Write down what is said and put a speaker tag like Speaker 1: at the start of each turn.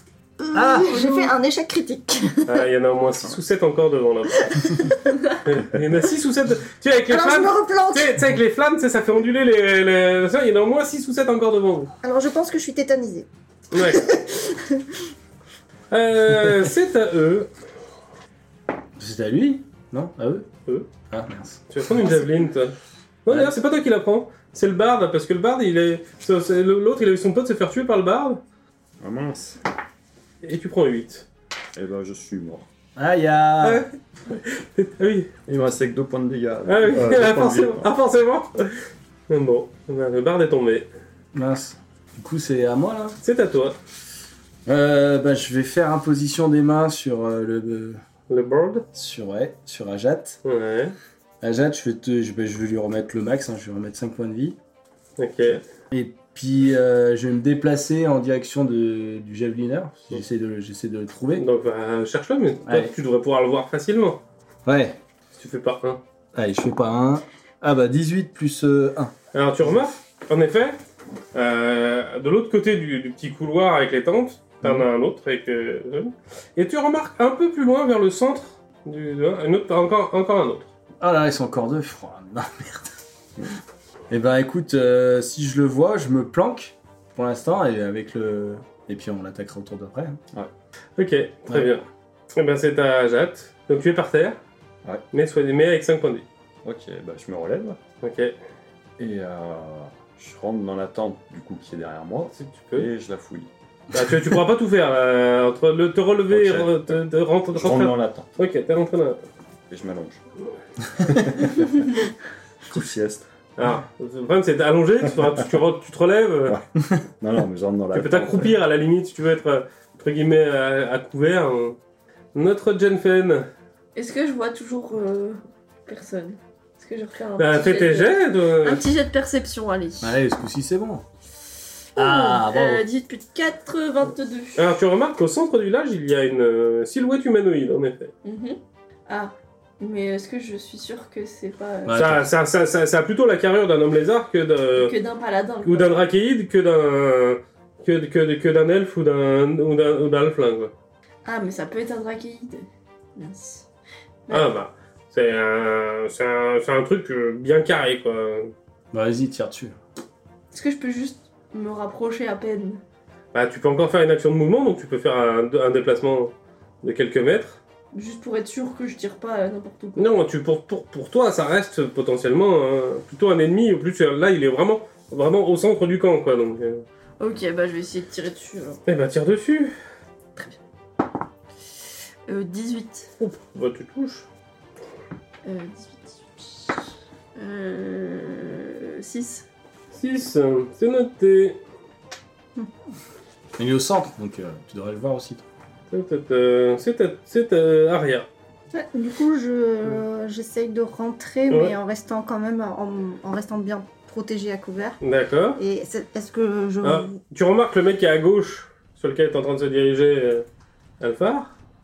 Speaker 1: Euh,
Speaker 2: Ah
Speaker 3: oh
Speaker 1: j'ai fait un échec critique.
Speaker 3: Ah, Il y en a au moins 6 ou 7 encore devant là. Il y en a 6 ou 7. Tu sais, avec les
Speaker 1: Alors je me
Speaker 3: flammes,
Speaker 1: replante.
Speaker 3: tu sais, tu sais, avec les flammes, tu sais, ça fait onduler les. les- ça, Il y en a au moins 6 ou 7 encore devant vous.
Speaker 1: Alors je pense que je suis tétanisée.
Speaker 3: Ouais. Euh, c'est à eux.
Speaker 2: C'est à lui Non À eux
Speaker 3: Eux.
Speaker 2: Ah, mince.
Speaker 3: Tu vas prendre une javeline, toi. Non, d'ailleurs, c'est pas toi qui la prends. C'est le barde, parce que le barde, il est. c'est- c'est- L'autre, il a eu son pote se faire tuer par le barde,
Speaker 4: Ah mince.
Speaker 3: et tu prends 8.
Speaker 4: Eh ben, je suis mort.
Speaker 2: Aïe, aïe
Speaker 3: Ouais. Ah oui,
Speaker 4: Il me restait que 2 points de dégâts.
Speaker 3: ah oui,
Speaker 4: Euh, deux
Speaker 3: ah,
Speaker 4: points de vie,
Speaker 3: forcément. Ah, forcément. Bon, ben, le barde est tombé.
Speaker 2: Mince. Du coup, c'est à moi, là
Speaker 3: C'est à toi.
Speaker 2: euh, bah, Je vais faire imposition des mains sur euh, le... le-
Speaker 3: Le barde
Speaker 2: Sur, ouais, sur Ajat.
Speaker 3: Ouais,
Speaker 2: Ajat, je vais, te, je, bah, je vais lui remettre le max, hein, je vais lui remettre 5 points de vie.
Speaker 3: ok.
Speaker 2: Et puis, euh, je vais me déplacer en direction de, du javelineur. J'essaie de, le- j'essaie de le trouver.
Speaker 3: Donc, bah, cherche-le, mais toi,
Speaker 2: Ouais.
Speaker 3: tu devrais pouvoir le voir facilement.
Speaker 2: Ouais.
Speaker 3: Si tu fais pas un.
Speaker 2: Allez, je fais pas un. Ah bah 18 plus 1.
Speaker 3: Alors tu remarques, en effet, euh, de l'autre côté du, du petit couloir avec les tentes, t'en
Speaker 2: Mhm.
Speaker 3: as un autre avec, euh, et tu remarques un peu plus loin vers le centre, du, euh, un autre, encore, encore un autre.
Speaker 2: Ah là, ils sont encore deux. Pff, Oh, non, merde. Eh ben écoute, euh, si je le vois, je me planque pour l'instant et avec le... Et puis on l'attaquera au tour d'après. hein.
Speaker 3: Ok, très
Speaker 2: Ouais.
Speaker 3: bien. Et bien c'est ta jatte, donc tu es par terre,
Speaker 4: Ouais.
Speaker 3: mais, soigné, mais avec 5 points de vie.
Speaker 4: Ok, bah, je me relève.
Speaker 3: Ok,
Speaker 4: Et euh, je rentre dans la tente, du coup, qui est derrière moi.
Speaker 3: si tu peux.
Speaker 4: Et je la fouille.
Speaker 3: Bah, tu, tu pourras pas tout faire, là, entre le, te relever et
Speaker 4: Ok.
Speaker 3: re- te, te rentre-
Speaker 4: Je rentre
Speaker 3: rentrer.
Speaker 4: dans la tente
Speaker 3: Ok, t'es rentré dans la tente.
Speaker 4: et je m'allonge. Coup de sieste.
Speaker 3: Alors, le problème c'est allongé, tu, feras- tu- tu re- tu te relèves,
Speaker 4: Non, non, mais je rentre dans la
Speaker 3: Tu peux t'accroupir à la limite si tu veux être euh, entre guillemets à, à couvert. hein. Notre Jenfen,
Speaker 5: Est-ce que je vois toujours euh, personne Est-ce que je refais un
Speaker 3: bah,
Speaker 5: petit
Speaker 3: fais tes
Speaker 5: jet de-
Speaker 3: jets. euh. de-
Speaker 5: Un petit jet de perception, allez.
Speaker 2: Bah, Allez, ce coup-ci c'est bon.
Speaker 5: Euh, 18 plus 4, 22.
Speaker 3: Alors tu remarques qu'au centre du village, il y a une euh, silhouette humanoïde en effet.
Speaker 5: Mhm. Ah, mais est-ce que je suis sûre que c'est pas... euh,
Speaker 2: Ouais,
Speaker 3: Ça, ça, ça, ça- ça a plutôt la carrure d'un homme lézard que d'un,
Speaker 5: que d'un paladin.
Speaker 3: euh, ou
Speaker 5: quoi.
Speaker 3: d'un drachéide que d'un que, que, que d'un elfe ou d'un ou d'un ou d'un halfling, quoi.
Speaker 5: Ah, mais ça peut être un drakéide. Mince. Ouais.
Speaker 3: Ah bah c'est un c'est un, c'est un truc euh, bien carré quoi.
Speaker 2: Bah, vas-y, tire dessus.
Speaker 5: Est-ce que je peux juste me rapprocher à peine
Speaker 3: Bah tu peux encore faire une action de mouvement donc tu peux faire un, un déplacement de quelques mètres.
Speaker 5: Juste pour être sûr que je tire pas euh, n'importe quoi.
Speaker 3: Non, tu, pour, pour, pour toi, ça reste potentiellement euh, plutôt un ennemi. Ou plus, tu- là, il est vraiment, vraiment au centre du camp, quoi. Donc, euh.
Speaker 5: Ok, bah je vais essayer de tirer dessus alors.
Speaker 3: eh ben, tire dessus.
Speaker 5: Euh, 18.
Speaker 3: Bah, tu touches.
Speaker 5: Euh, 18. Euh, 6.
Speaker 3: 6, c'est noté.
Speaker 2: Il est au centre, donc euh, tu devrais le voir aussi. toi.
Speaker 3: C'est à- euh, C'est à- c'est à Aria.
Speaker 1: Ouais, Du coup, je j'essaye de rentrer,
Speaker 3: Ouais.
Speaker 1: mais en restant quand même en, en restant bien protégée à couvert.
Speaker 3: D'accord.
Speaker 1: Et c'est- est-ce que je
Speaker 3: Ah. Tu remarques le mec qui est à gauche, sur lequel est en train de se diriger euh, Alphar.